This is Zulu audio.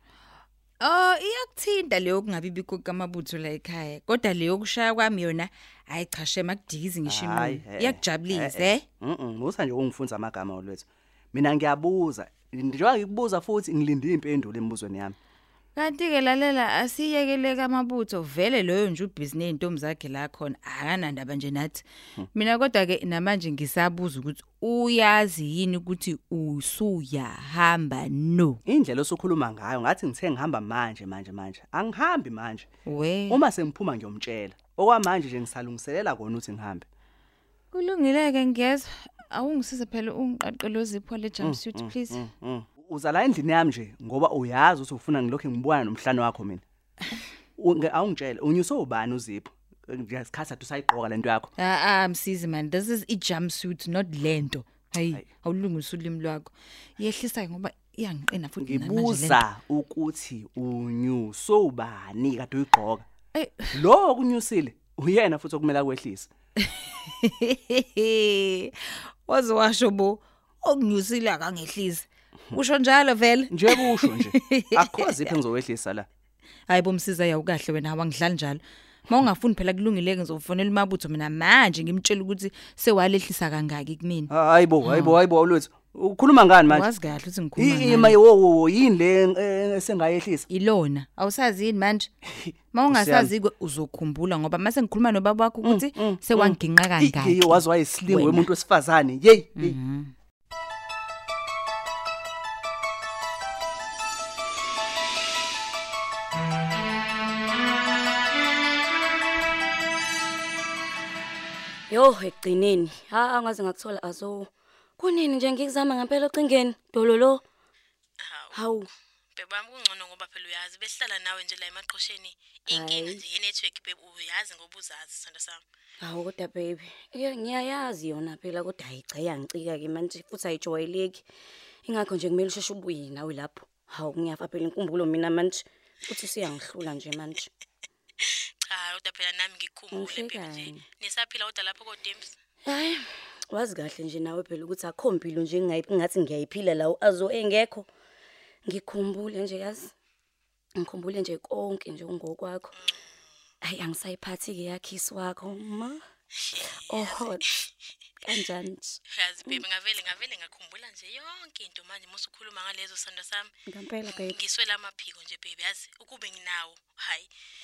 oh iyakuthinta leyo kungabibi kukamabutho la ekhaya kodwa leyo kushaya kwami yona hayi cha shema kudikizi ngisho Hhayi, iminwe eh, eh. iyakujabulisa Eh, eh eh. Mhm, musa nje ungifunza amagama olwethu. Mina ngiyabuza, njengoba ngikubuza futhi ngilinde impendulo embuzweni yami. Kanti ke lalela asiyekeleka amabutho vele loyo nje ubusiness intombi zakhe la khona akanandaba nje nathi. Mina kodwa ke namanje ngisabuza ukuthi uyazi yini ukuthi usuyahamba no. indlela osukhuluma ngayo ngathi ngithe ngihamba manje manje manje angihambi manje We. uma sengiphuma ngiyomtshela okwamanje nje ngisalungiselela kona ukuthi ngihambe Kulungile ke ngiyezwa. Awungisize phela ungiqaqelo zipho le jumpsuit please. Mm. uza la endlini yami nje ngoba uyazi ukuthi ufuna ngilokhu ngibukana nomhlane wakho mina U- nge- awungitshele unyuse ubani uzipho ngiyasikhatha ukuthi usayiqoka lento yakho Ah ah msizi man this is i jumpsuit not lento. Hayi awulungisa ulimi lwakho. Yehlisa ngoba iyangiqina futhi mina manje lento. ngibuza ukuthi unyuse ubani kade uyigqoka Eh. lo okunyusile uyena futhi okumele akwehlise Waze washo bo okunyusile akangehlisi. Usho njalo vele. nje kusho nje akukho zipho engizowehlisa la Hayi bomsiza yawukahle wena awangidlali njalo. Mawungafuni phela kulungileke ngizofonela umabutho mina manje ngimtshela ukuthi sewalehlisa kangaki kumina. hayi bo hayi bo hayi bo lutho ukhuluma ngani Ah, manje Wazi kahle ukuthi I- ngikhuluma ima ngani. wo wo wo, yini le eh, esengayehlisa Ilona awusazi yini manje. Mawungasazi ke uzokhumbula ngoba mase ngikhuluma nobaba Mm, wakho ukuthi sewanginqa Ike, kangaki. waze wayisilingo Wena. wemuntu wesifazane yeyi yeyi. Yo ekugcineni, ha angaze ngakuthola aso. Kunini nje ngikuzama ngempela ocingeni, dololo. Hawu, bebami kungcono ngoba phela uyazi besihlala nawe nje la emaqhosheni inkinga Hhayi. nje yenetwork bebe uyazi ngoba uzazi sithando sami hawu kodwa baby. Iya ngiyayazi yona phela kodwa ayicha yangicika ke manje futhi ayijwayeleki. Ingakho nje kumele usheshe ubuye nawe lapho. Hawu ngiyafa phela inkumbulo mina manje. Futhi siyangihlula nje manje. cha kodwa phela nami ngikukhumbule bebe nje Ngihlekani. nisaphila kodwa lapho kodemps Hayi. Wazi kahle nje nawe phela ukuthi akho mpilo nje engayi- ngathi ngiyayiphila lawo azo engekho. Ngikhumbule nje yazi. Ngikhumbule nje konke nje ngokwakho. Hayi angisayiphathi ke yakhisi wakho ma. Oh hot. Kanjani? nje? uyazi bebe ngavele ngavele ngakhumbula nje yonke into manje musu ukhuluma ngalezo sithando sami Ngempela baby. ngiswela amaphiko nje bebe yazi ukube nginawo hayi